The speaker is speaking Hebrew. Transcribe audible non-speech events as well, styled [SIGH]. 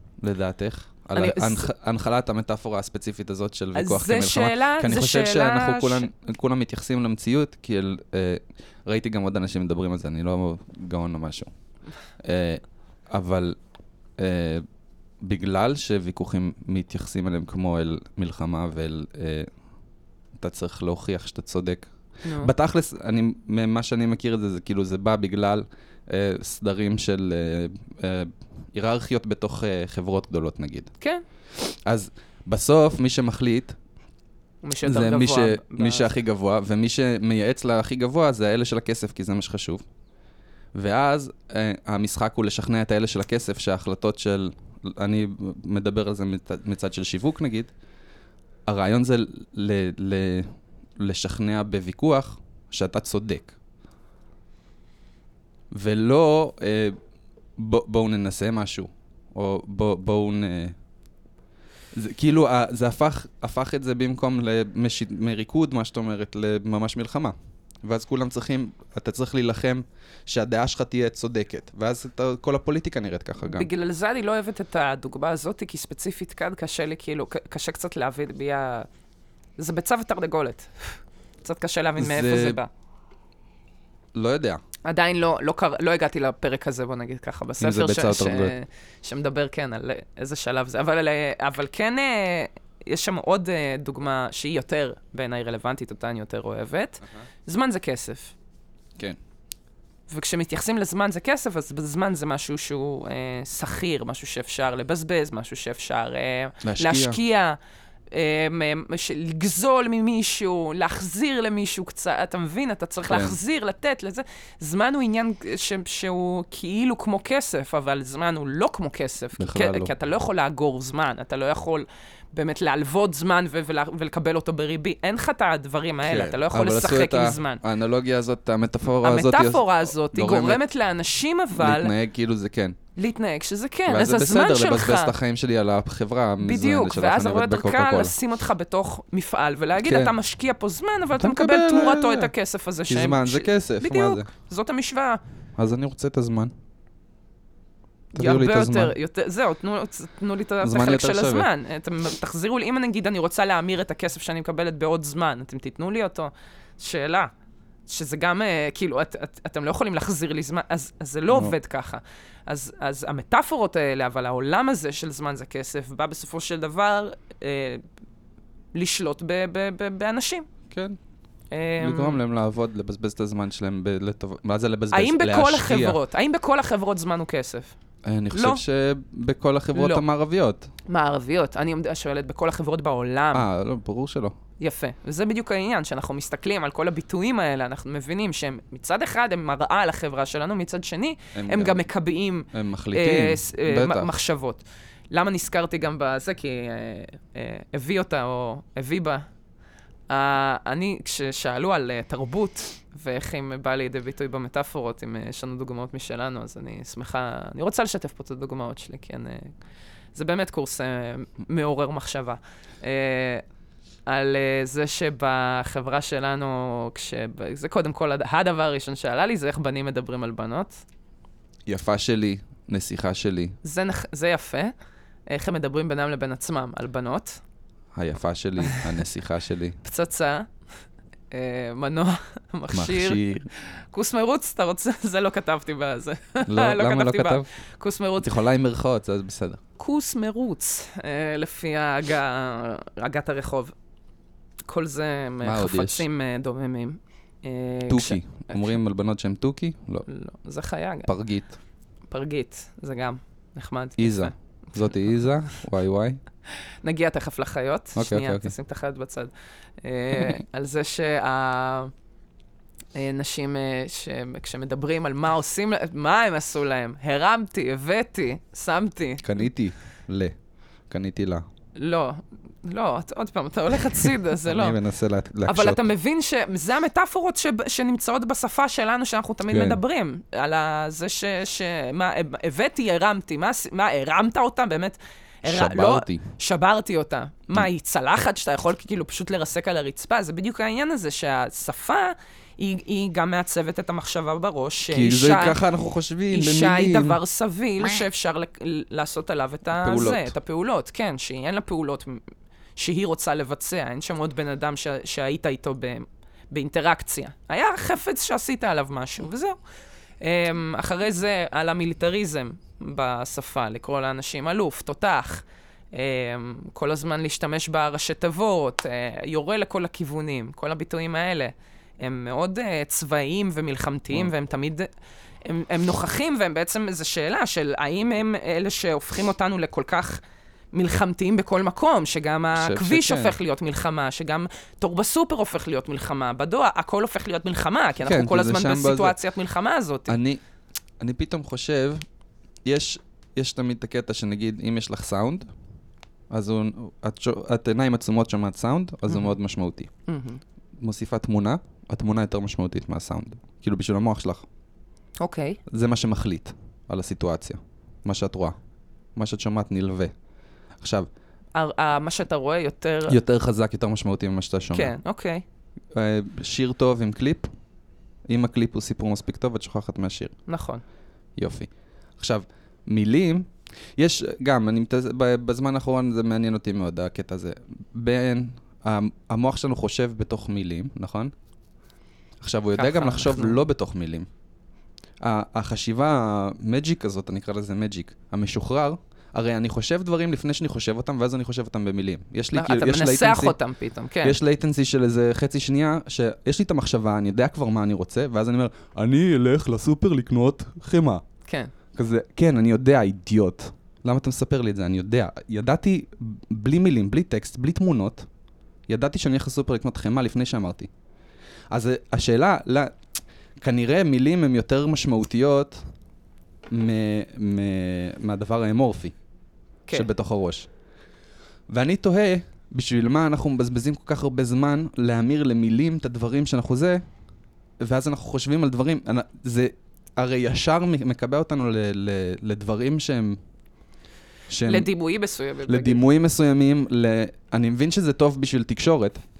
לדעתך? על אני- ההנח- הנחלת המטאפורה הספציפית הזאת של אז ויכוח זה כמלחמה? שאלה- כי אני זה חושב שאלה שאנחנו ש- כולן- כולם מתייחסים למציאות, כי אל- אה, ראיתי גם עוד אנשים מדברים על זה, אני לא גאון או [LAUGHS] משהו. אה, אבל אה, בגלל שוויכוחים מתייחסים אליהם כמו אל מלחמה ואל... אה, אתה צריך להוכיח שאתה צודק נו. בתכלס, אני, ממה שאני מכיר את זה, זה כאילו, זה בא בגלל אה, סדרים של אה, אה, היררכיות בתוך אה, חברות גדולות, נגיד. כן. אז בסוף, מי שמחליט, מי שיותר זה מי, ש, גבוה ב- מי שהכי גבוה, ומי שמייעץ להכי גבוה זה האלה של הכסף, כי זה מה שחשוב. ואז אה, המשחק הוא לשכנע את האלה של הכסף שההחלטות של, אני מדבר על זה מצד, מצד של שיווק נגיד, הרעיון זה ל, ל, ל, לשכנע בוויכוח שאתה צודק. ולא אה, בוא, בואו ננסה משהו, או בוא, בואו נ... זה כאילו, ה- זה הפך, הפך את זה במקום למש... מריקוד, מה שאת אומרת, לממש מלחמה. ואז כולם צריכים, אתה צריך להילחם שהדעה שלך תהיה צודקת. ואז אתה, כל הפוליטיקה נראית ככה גם. בגלל זה אני לא אוהבת את הדוגמה הזאת, כי ספציפית כאן קשה לי, כאילו, ק- קשה קצת להבין מי ה... זה ביצה ותרנגולת. [LAUGHS] קצת קשה להבין זה- מאיפה זה בא. לא יודע. עדיין לא, לא, קר... לא הגעתי לפרק הזה, בוא נגיד ככה, בספר זה ביצה או ש... ש... תרנגולת. שמדבר, כן, על אה, איזה שלב זה. אבל, אה, אבל כן, אה, יש שם עוד אה, דוגמה שהיא יותר בעיניי רלוונטית, אותה אני יותר אוהבת. זמן זה כסף. כן. וכשמתייחסים לזמן זה כסף, אז זמן זה משהו שהוא אה, שכיר, משהו שאפשר לבזבז, משהו שאפשר אה, להשקיע. להשקיע אה, מ- ש- לגזול ממישהו, להחזיר למישהו קצת, אתה מבין? אתה צריך כן. להחזיר, לתת לזה. זמן הוא עניין אה, ש, שהוא כאילו כמו כסף, אבל זמן הוא לא כמו כסף. כי- בכלל כי, לא. כי אתה לא יכול לאגור זמן, אתה לא יכול באמת להלוות זמן ו- ולה, ולקבל אותו בריבי. אין לך את הדברים האלה, כן. אתה לא יכול אבל עשו לשחק את עם ה- זמן. האנלוגיה הזאת, המטאפורה הזאת, היא המטאפורה הזאת, היא גורמת- גורמת לאנשים אבל להתנהג כאילו זה כן. להתנהג שזה כן, ואז אז זה הזמן בסדר שלך, לבזבז את החיים שלי על החברה המזוינת בדיוק, שלך, ואז אני הרבה עובד יותר קל בקוקה-קולה. לשים אותך בתוך מפעל ולהגיד, כן. אתה משקיע פה זמן, אבל אתה אתה מקבל מקבל, תמורתו אה, את הכסף הזה. כי שהם- זמן זה ש- כסף, מה בדיוק, זה? זאת המשוואה. אז אני רוצה את הזמן. היא תביאו לי הרבה את הזמן. יותר, יותר, זהו, תנו, תנו לי את הזמן החלק יותר של שווה. הזמן. אתם תחזירו לי, אם נגיד אני רוצה להמיר את הכסף שאני מקבלת בעוד זמן, אתם תיתנו לי אותו? שאלה. שזה גם, אה, כאילו, את, את, אתם לא יכולים להחזיר לי זמן, אז, אז זה לא לא. עובד ככה. אז, אז המטאפורות האלה, אבל העולם הזה של זמן זה כסף, בא בסופו של דבר אה, לשלוט ב, ב, ב, באנשים. כן, אה, לגרום להם לעבוד, לבזבז את הזמן שלהם, ב- לטוב- מה זה לבזבז? האם בכל להשקיע. החברות, האם בכל החברות זמן הוא כסף? אני לא. חושב שבכל החברות לא. המערביות. מה, ערביות? אני עומד- שואלת, בכל החברות בעולם. אה, לא, ברור שלא. יפה. וזה בדיוק העניין, שאנחנו מסתכלים על כל הביטויים האלה, אנחנו מבינים שהם מצד אחד הם מראה לחברה שלנו, מצד שני הם, גם, מקבעים הם מחליטים, אה, ס- אה, מ- בטח. מחשבות. למה נזכרתי גם בזה? כי אה, אה, הביא אותה, או הביא בה. אה, אני, כששאלו על אה, תרבות, ואיך היא באה לידי ביטוי במטאפורות, אם אה, יש לנו דוגמאות משלנו, אז אני שמחה, אני רוצה לשתף פה את הדוגמאות שלי, כי אני, זה באמת קורס אה, מעורר מחשבה. אה, על אה, זה שבחברה שלנו, כש... זה קודם כל הד- הדבר הראשון שעלה לי, זה איך בנים מדברים על בנות. יפה שלי, נסיכה שלי, זה, נכ... זה יפה, איך הם מדברים בינם לבין עצמם על בנות, [LAUGHS] היפה שלי, הנסיכה שלי. פצצה, אה, מנוע, [LAUGHS] מכשיר. [LAUGHS] מכשיר. כוס מרוץ, אתה רוצה? [LAUGHS] זה לא כתבתי בזה. לא, למה לא כתבתי בה. כתב? כוס מרוץ. את יכולה עם מירכאות, זה בסדר. כוס מרוץ, אה, לפי ההגה- הגת הרחוב. כל זה הם מה אה, עוד יש? חפצים אה, דוממים. אה, כש- תוכי. אומרים על בנות שהן תוכי? לא. לא, זה חיה, גם. פרגית. פרגית, זה גם נחמד. איזה. יפה. זאתי איזה, וואי וואי. נגיע תכף לחיות. אוקיי, שנייה, אוקיי. תשים את החיות בצד. אה, [LAUGHS] על זה שה... אה, נשים, אה, שהם- כשמדברים על מה עושים, לה- מה הם עשו להם, הרמתי, הבאתי, שמתי. קניתי. ל. קניתי לה. לא, לא, אתה- עוד פעם, אתה הולך הצידה, זה [LAUGHS] לא. אני מנסה לה- להקשות. אבל אתה מבין שזה המטאפורות ש... שנמצאות בשפה שלנו, שאנחנו תמיד כן. כן. מדברים. על ה- זה ש... ש... מה, הבאתי, הרמתי. מה, עש- מה הרמת אותה? באמת? הר- שברתי. לא, שברתי אותה. מה, היא צלחת שאתה יכול כאילו פשוט לרסק על הרצפה? זה בדיוק העניין הזה, שהשפה היא, היא גם מעצבת את המחשבה בראש. כי שאישה- זה ככה אנחנו חושבים, במילים. אה, אישה היא דבר סביל שאפשר לק- לעשות עליו את פעולות. הזה, את הפעולות, כן, שהיא אין לה פעולות מ- שהיא רוצה לבצע, אין שם עוד בן אדם ש- שהיית איתו ב- באינטראקציה. היה חפץ שעשית עליו משהו, וזהו. אמ, אחרי זה, על המיליטריזם בשפה, לקרוא לאנשים אלוף, תותח, אמ, כל הזמן להשתמש בראשי תיבות, אה, יורה לכל הכיוונים, כל הביטויים האלה. הם מאוד אה, צבאיים ומלחמתיים, והם תמיד... הם, הם נוכחים, והם בעצם, זו שאלה של האם הם אלה שהופכים אותנו לכל כך מלחמתיים בכל מקום, שגם חושב הכביש שכן. הופך להיות מלחמה, שגם תור בסופר הופך להיות מלחמה, בדואר, הכל הופך להיות מלחמה, כי אנחנו כן, כל כי זה הזמן שם בזה. בסיטואציית מלחמה הזאת. אני, אני פתאום חושב, יש, יש תמיד את הקטע שנגיד, אם יש לך סאונד, אז הוא, את, שו- את עיניים עצומות שומעת סאונד, אז זה מאוד משמעותי. מהמם. מוסיפה תמונה, התמונה יותר משמעותית מהסאונד. כאילו בשביל המוח שלך, אוקיי. זה מה שמחליט על הסיטואציה, מה שאת רואה, מה שאת שומעת נלווה. עכשיו, ה- ה- מה שאתה רואה יותר... יותר חזק, יותר משמעותי ממה שאתה שומע. אה. כן, אוקיי. אה, שיר טוב עם קליפ, אם הקליפ הוא סיפור מספיק טוב, את שוכחת מהשיר. נכון. יופי. עכשיו, מילים, יש גם, אני מתעס... ב- בזמן האחרון זה מעניין אותי מאוד, הקטע הזה. בין, המ- המוח שלנו חושב בתוך מילים, נכון? עכשיו, הוא יודע ככה גם לחשוב אנחנו. לא בתוך מילים. ה- החשיבה המג'יק הזאת, אני אקרא לזה מג'יק, המשוחרר, הרי אני חושב דברים לפני שאני חושב אותם, ואז אני חושב אותם במילים. יש לי, לא, אתה כאילו, יש מנסח latency- אותם פתאום, כן. יש לייטנסי של איזה חצי שנייה, שיש לי את המחשבה, אני יודע כבר מה אני רוצה, ואז אני אומר, אני אלך לסופר לקנות חמאה. כן. כזה, כן, אני יודע, אידיוט. למה אתה מספר לי את זה? אני יודע. ידעתי, בלי מילים, בלי טקסט, בלי תמונות, ידעתי שאני הולך לסופר לקנות חמאה לפני שאמרתי. אז אה, השאלה, לא, כנראה מילים הן יותר משמעותיות מ, מ, מהדבר האמורפי כן. שבתוך הראש. ואני תוהה, בשביל מה אנחנו מבזבזים כל כך הרבה זמן להמיר למילים את הדברים שאנחנו זה, ואז אנחנו חושבים על דברים, אנ- זה הרי ישר מ- מקבע אותנו ל, ל, לדברים שהם... שהם לדימויים מסוימים. נגיד. לדימויים מסוימים, ל... אני מבין שזה טוב בשביל תקשורת,